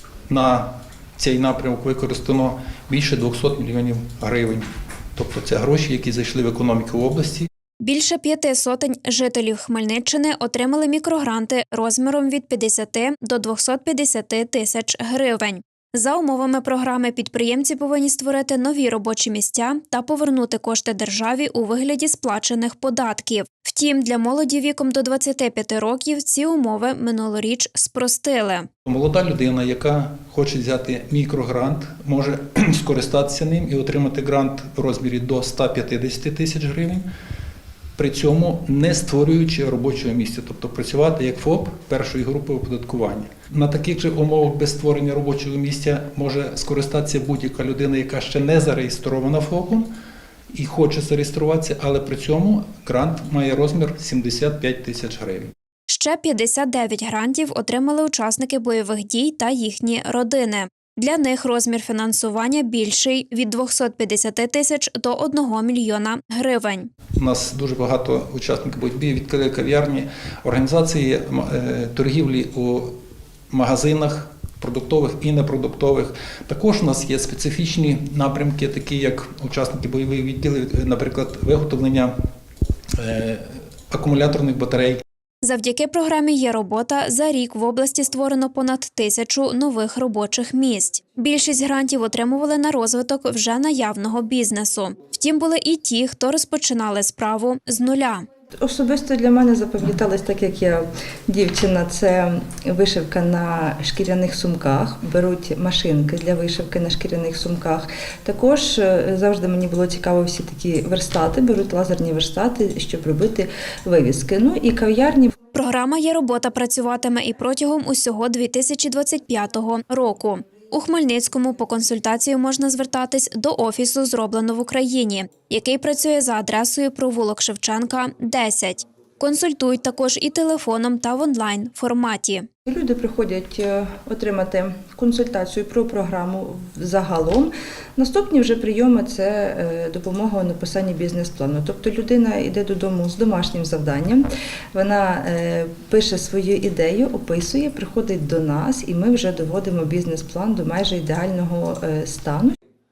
на цей напрямок використано більше 200 мільйонів гривень. Тобто це гроші, які зайшли в економіку області. Більше п'яти сотень жителів Хмельниччини отримали мікрогранти розміром від 50 до 250 тисяч гривень. За умовами програми підприємці повинні створити нові робочі місця та повернути кошти державі у вигляді сплачених податків. Втім, для молоді віком до 25 років ці умови минулоріч спростили. Молода людина, яка хоче взяти мікрогрант, може скористатися ним і отримати грант в розмірі до 150 тисяч гривень, при цьому не створюючи робочого місця, тобто працювати як ФОП першої групи оподаткування. На таких же умовах без створення робочого місця може скористатися будь-яка людина, яка ще не зареєстрована ФОПом і хоче зареєструватися, але при цьому грант має розмір 75 тисяч гривень. Ще 59 грантів отримали учасники бойових дій та їхні родини. Для них розмір фінансування більший від 250 тисяч до 1 мільйона гривень. У нас дуже багато учасників боротьби відкрили кав'ярні, організації е, торгівлі у магазинах продуктових і непродуктових. Також у нас є специфічні напрямки, такі як учасники бойових відділів, наприклад, виготовлення е, акумуляторних батарей. Завдяки програмі є робота. За рік в області створено понад тисячу нових робочих місць. Більшість грантів отримували на розвиток вже наявного бізнесу. Втім, були і ті, хто розпочинали справу з нуля. Особисто для мене запам'яталось, так як я дівчина, це вишивка на шкіряних сумках. Беруть машинки для вишивки на шкіряних сумках. Також е, завжди мені було цікаво всі такі верстати, беруть лазерні верстати, щоб робити вивіски. Ну і кав'ярні Програма є робота працюватиме і протягом усього 2025 року. У Хмельницькому по консультацію можна звертатись до офісу зроблено в Україні, який працює за адресою провулок Шевченка 10. Консультують також і телефоном та в онлайн форматі. Люди приходять е, отримати консультацію про програму загалом. Наступні вже прийоми це е, допомога у написанні бізнес-плану. Тобто людина йде додому з домашнім завданням, вона е, пише свою ідею, описує, приходить до нас, і ми вже доводимо бізнес-план до майже ідеального стану.